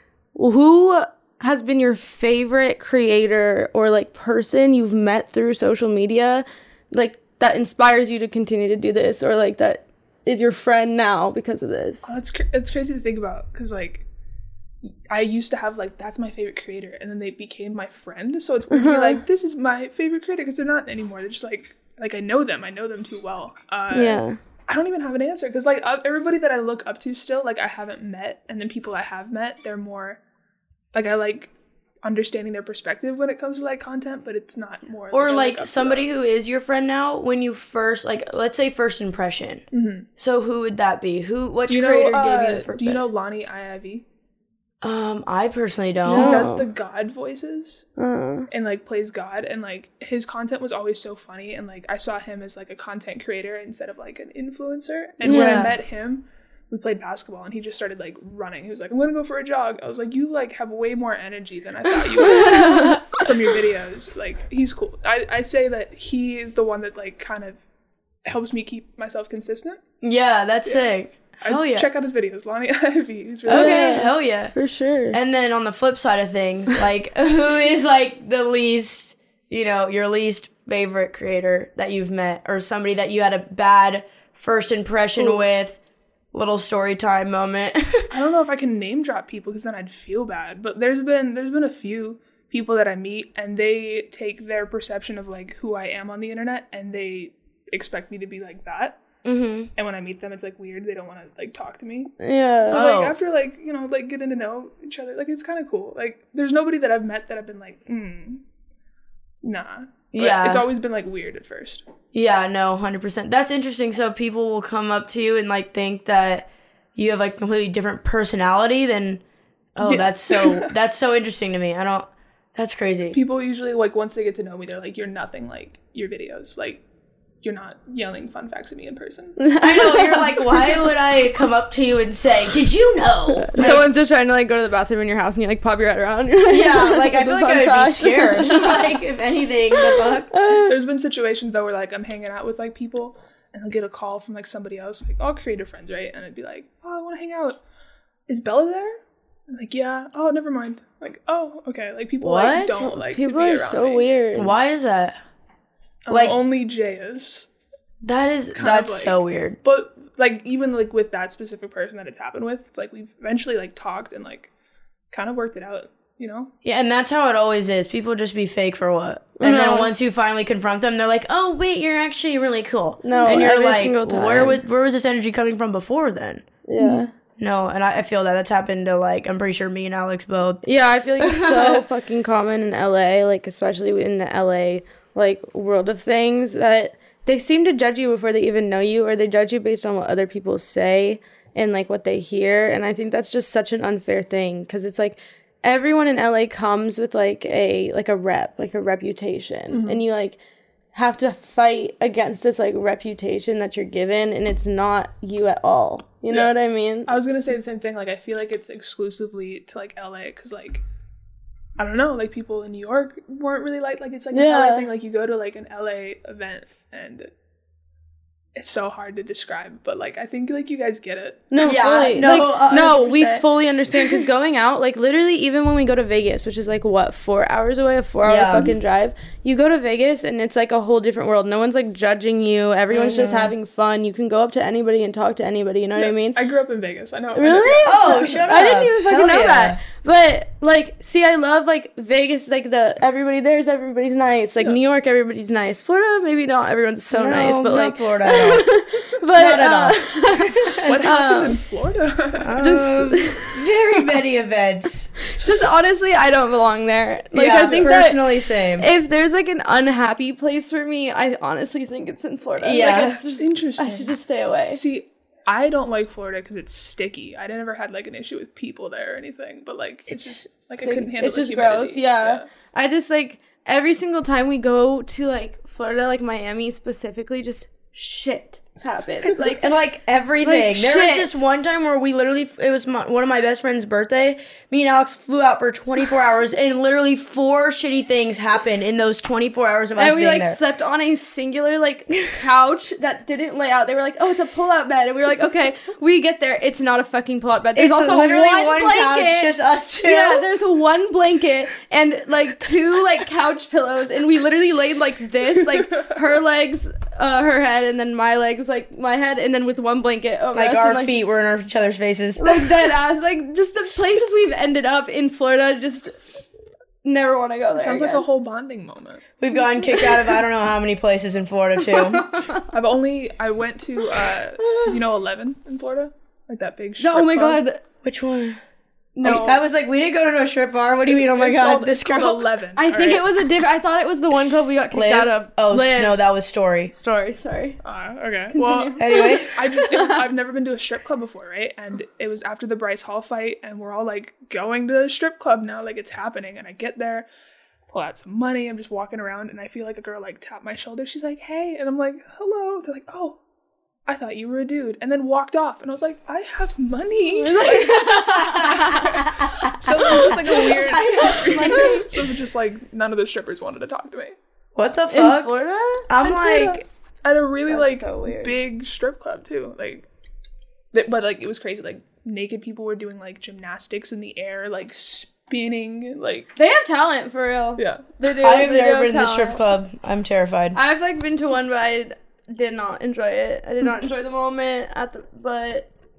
who has been your favorite creator or like person you've met through social media, like that inspires you to continue to do this, or like that is your friend now because of this? That's cr- Oh, it's crazy to think about because like I used to have like that's my favorite creator, and then they became my friend. So it's Uh-huh. weird to be like this is my favorite creator because they're not anymore. They're just like like I know them. I know them too well. Uh, Yeah. I don't even have an answer because like uh, everybody that I look up to still like I haven't met, and then people I have met they're more like I like understanding their perspective when it comes to like content, but it's not more or I look up like to somebody who is your friend now when you first like let's say first impression Mhm. so who would that be who which Do you know? creator gave you uh, the first do you know Lonnie IIV? um i personally He don't No. does the God voices. Uh, and like plays God and like his content was always so funny and like I saw him as like a content creator instead of like an influencer. And when Yeah. I met him, we played basketball and he just started like running. He was like, I'm gonna go for a jog. I was like, You like have way more energy than I thought you would from your videos. Like he's cool. I, I say that he is the one that like kind of helps me keep myself consistent. yeah that's sick I Hell yeah. Oh, check out his videos, Lonnie Ivy. He's really okay Yeah. hell yeah for sure. and then on the flip side of things like who is like the least you know your least favorite creator that you've met or somebody that you had a bad first impression with little story time moment I don't know if I can name drop people because then I'd feel bad. But there's been there's been a few people that I meet and they take their perception of like who I am on the internet and they expect me to be like that. mm-hmm. And when I meet them, it's like weird. They don't want to like talk to me. yeah. But, Oh. Like after like you know like getting to know each other, like it's kind of cool. Like there's nobody that I've met that I've been like, mm, nah. But yeah It's always been like weird at first. Yeah, no, 100%. That's interesting. So people will come up to you and like think that you have like completely different personality than Oh, Yeah. that's so that's so interesting to me. I don't That's crazy. People usually like once they get to know me, they're like, you're nothing like your videos. Like you're not yelling fun facts at me in person. I know you're like why would I come up to you and say, "Did you know?" Someone's just trying to like go to the bathroom in your house and you like pop your head around. Yeah, like I feel like I would be Fun fact. scared. like if anything, the fuck. There's been situations though where like I'm hanging out with like people and I'll get a call from like somebody else, like all creative friends, right? And I'd be like, Oh, I wanna hang out. Is Bella there? I'm like, yeah. Oh, never mind. Like, oh, okay. Like people What? like don't like to People be are around so me. weird. Why is that? Um, Like- only Jay is. That is Kinda that's like- so weird. but like even like with that specific person that it's happened with it's like we've eventually like talked and like kind of worked it out you know Yeah, and that's how it always is. People just be fake for what, and No. then once you finally confront them, they're like, "Oh, wait, you're actually really cool." No, and you're every like, single time. "Where was where was this energy coming from before then?" Yeah. No, and I, I feel that that's happened to like I'm pretty sure me and Alex both. Yeah, I feel like it's so fucking common in LA, like especially in the LA like world of things that they seem to judge you before they even know you or they judge you based on what other people say and like what they hear and I think that's just such an unfair thing cuz it's like everyone in LA comes with like a like a rep, like a reputation and you like have to fight against this like reputation that you're given and it's not you at all. You know Yeah. what I mean? i was gonna say the same thing like i feel like it's exclusively to like la because like i don't know like people in new york weren't really like like it's like an Yeah. la thing like you go to like an la event and it's so hard to describe but like i think like you guys get it No, Yeah, fully. no, Like, no, we 100%. fully understand because going out, like literally, even when we go to Vegas, which is like what four hours away, a four-hour Yeah. fucking drive. You go to Vegas and it's like a whole different world. No one's like judging you. Everyone's just Mm-hmm. having fun. You can go up to anybody and talk to anybody. You know what I mean? i grew up in vegas i know I know- Really? Oh, shut I didn't up. even fucking Hell know yeah. that. But like, see, I love like Vegas. Like the everybody there's everybody's nice. Like New York, everybody's nice. Florida, maybe not everyone's so nice, but not like, Florida, no. but not at all. uh, what happened Um, in florida just. Very many events. just honestly, I don't belong there. Like yeah, I think that personally same. if there's like an unhappy place for me, I honestly think it's in Florida. Yeah. like, it's just Interesting. I should just stay away. See, I don't like Florida because it's sticky. I never had like an issue with people there or anything, but like it's, It's just like I couldn't handle. it's the just humidity. gross. Yeah. I just like every single time we go to like Florida, like Miami specifically, just shit happens. like and like everything. Like, there shit. was this one time where we literally, it was my, one of my best friend's birthday. Me and Alex flew out for 24 hours, and literally four shitty things happened in those 24 hours of us and we being like there. slept on a singular like couch that didn't lay out. They were like, "Oh, it's a pull-out bed," and we were like, "Okay, we get there. It's not a fucking pull-out bed. There's it's also literally one, one, blanket. couch, just us two. Yeah, there's one blanket and like two like couch pillows, and we literally laid like this, like her legs, uh, her head, and then my legs, like my head, and then with one blanket over like us, our and, like, feet were in our- each other's faces. like dead ass, like just the places we've ended up in Florida, just never want to go there. Sounds like again. a whole bonding moment. We've gotten kicked out of I don't know how many places in Florida too. I've only I went to uh you know Eleven in Florida, like that big. Strip Oh my club. god, Which one? no. That was like we didn't go to no strip bar. What do you mean? Oh my It's god, called- this it's called girl. Eleven. I think it was a different. I thought it was the one club we got kicked Liv? out of. Oh s- Liv. no, that was story. story. Sorry. Uh, okay. Well, Anyways, I just it was, I've never been to a strip club before, right? And it was after the Bryce Hall fight, and we're all like going to the strip club now, like it's happening. And I get there, pull out some money, I'm just walking around, and I feel like a girl like tap my shoulder. She's like, "Hey," and I'm like, "Hello." They're like, "Oh." I thought you were a dude, and then walked off, and I was like, "I have money." so it was just like a weird experience. So it was just like none of the strippers wanted to talk to me what the In fuck? Florida? I'm In Florida? like, at a really like so weird. big strip club too. Like, th- but like it was crazy. Like naked people were doing like gymnastics in the air, like spinning. Like They have talent for real. yeah, They do. I've they do never been have to the strip club. talent. I'm terrified. I've like been to one, but I did not enjoy it. I did not enjoy the moment at the. But